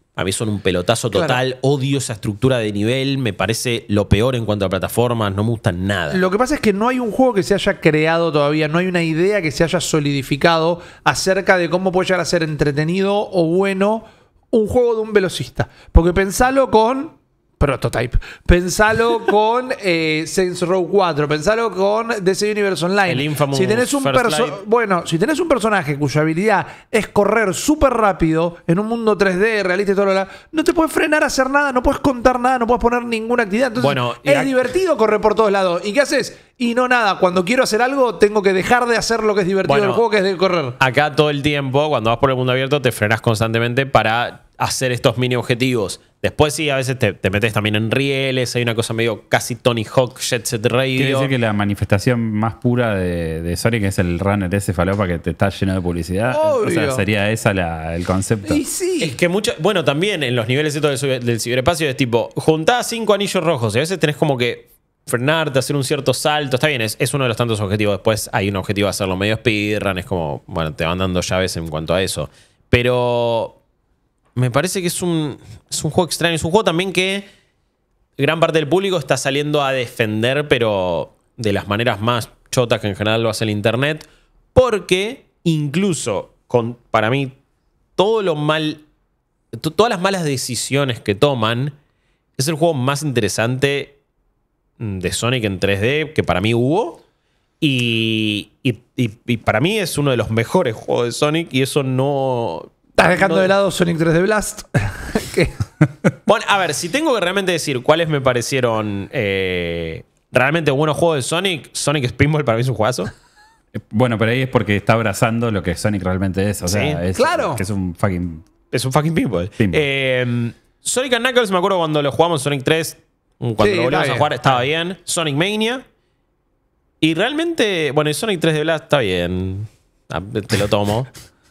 a mí son un pelotazo Claro. total. Odio esa estructura de nivel. Me parece lo peor en cuanto a plataformas. No me gustan nada. Lo que pasa es que no hay un juego que se haya creado todavía, no hay una idea que se haya solidificado acerca de cómo puede llegar a ser entretenido o bueno un juego de un velocista. Porque pensalo con Prototype. Pensalo con eh, Saints Row 4. Pensalo con DC Universe Online. El Infamous si tenés un perso-. Bueno, si tenés un personaje cuya habilidad es correr súper rápido en un mundo 3D, realista y todo lo demás, no te puedes frenar a hacer nada, no puedes contar nada, no puedes poner ninguna actividad. Entonces, Bueno, es divertido correr por todos lados. ¿Y qué haces? Y no nada. Cuando quiero hacer algo, tengo que dejar de hacer lo que es divertido Bueno. del juego, que es de correr. Acá todo el tiempo, cuando vas por el mundo abierto, te frenas constantemente para hacer estos mini objetivos. Después sí, a veces te, te metes también en rieles, hay una cosa medio casi Tony Hawk, Jet Set Quiere Radio. decir que la manifestación más pura de, de Sonic es el runner ese falopa que te está lleno de publicidad. O sea, Obvio. sería esa la- el concepto. Y sí. Es que mucho, bueno, también en los niveles estos del, del ciberespacio es tipo, juntás cinco anillos rojos y a veces tenés como que frenarte, hacer un cierto salto. Está bien, es, es uno de los tantos objetivos. Después hay un objetivo de hacerlo medio speedrun, es como, bueno, te van dando llaves en cuanto a eso. Pero me parece que es un, es un juego extraño. Es un juego también que gran parte del público está saliendo a defender, pero de las maneras más chotas que en general lo hace el internet. Porque incluso con, para mí, todo lo mal. to- Todas las malas decisiones que toman. Es el juego más interesante mm, de Sonic en 3D que para mí hubo. Y, y- y- y para mí es uno de los mejores juegos de Sonic. Y eso no. Estás dejando no- de lado Sonic 3D Blast. que- Bueno, a ver, si tengo que realmente decir cuáles me parecieron eh, realmente buenos juegos de Sonic, Sonic Spinball para mí es un juegazo. Bueno, pero ahí es porque está abrazando lo que Sonic realmente es. O sea, Sí, es, claro. que es un fucking. Es un fucking pinball. Eh, Sonic and Knuckles, me acuerdo cuando lo jugamos Sonic 3, cuando Sí, lo volvimos a jugar, estaba bien. Sonic Mania. Y realmente, bueno, el Sonic 3 de Blast está bien. Ah, Te lo tomo.